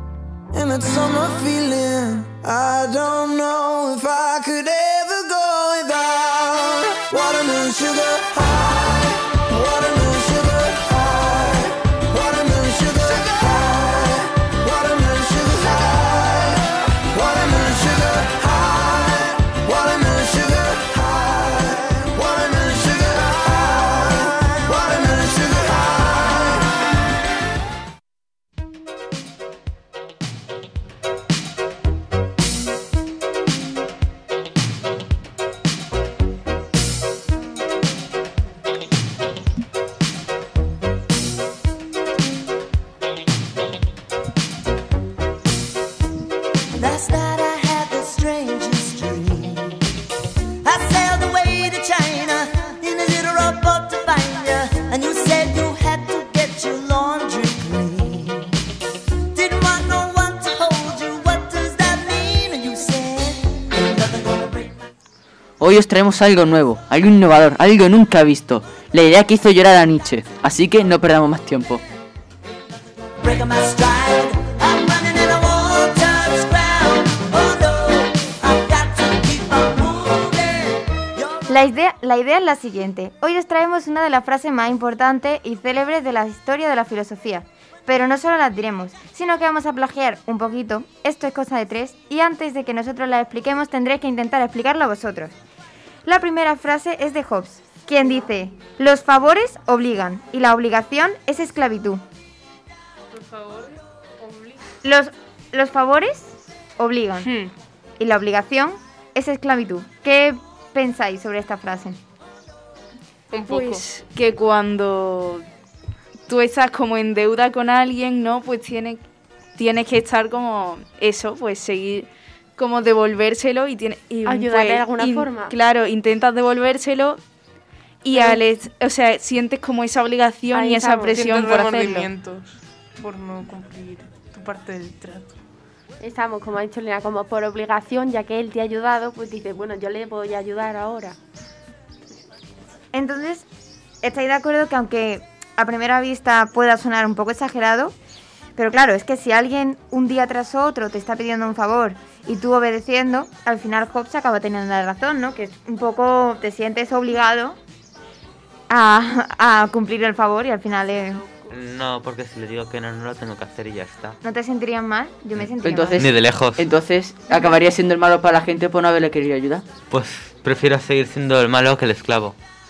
and that summer feeling. I don't know if I could ever go without watermelon sugar high, watermelon sugar high, watermelon sugar high, watermelon sugar high, watermelon sugar high. Watermelon sugar high. Watermelon sugar high. Watermelon sugar high. Last night I had the strangest dream. I sailed away to China in a little rowboat to find you, and you said you had to get your laundry clean. Didn't want no one to hold you. What does that mean? And you said "Ain't nothing gonna break Hoy os traemos algo nuevo, algo innovador, algo nunca visto. La idea que hizo llorar a Nietzsche, así que no perdamos más tiempo. breaking my stride. I'm running in a wall-touch ground. Oh no, I've got to keep on moving. La idea, la idea es la siguiente. Hoy os traemos una de las frases más importantes y célebres de la historia de la filosofía. Pero no solo las diremos, sino que vamos a plagiar un poquito. Esto es cosa de tres y antes de que nosotros las expliquemos tendréis que intentar explicarlo vosotros. La primera frase es de Hobbes, quien dice, los favores obligan y la obligación es esclavitud. Por favor, Los, los favores obligan Hmm. y la obligación es esclavitud. ¿Qué pensáis sobre esta frase? Un poco. Pues que cuando tú estás como en deuda con alguien, ¿no? Pues tiene, tienes que estar como eso, pues seguir como devolvérselo y tiene y, Ayudarle de pues, alguna in- forma. Claro, intentas devolvérselo y Pero- al es- o sea, sientes como esa obligación y esa presión Sientes por hacerlo. remordimientos por no cumplir tu parte del trato. Estamos, como ha dicho Elena, como por obligación, ya que él te ha ayudado, pues dice, bueno, yo le voy a ayudar ahora. Entonces, ¿estáis de acuerdo que aunque a primera vista pueda sonar un poco exagerado, pero claro, es que si alguien un día tras otro te está pidiendo un favor y tú obedeciendo, al final Hobbes acaba teniendo la razón, ¿no? Que es un poco te sientes obligado a, a cumplir el favor y al final eh, No, porque si le digo que no, no lo tengo que hacer y ya está. no te sentirías mal. Yo me sentiría Entonces- Ni de lejos. Entonces, acabaría siendo el malo para la gente por no haberle querido ayudar. Pues prefiero seguir siendo el malo que el esclavo.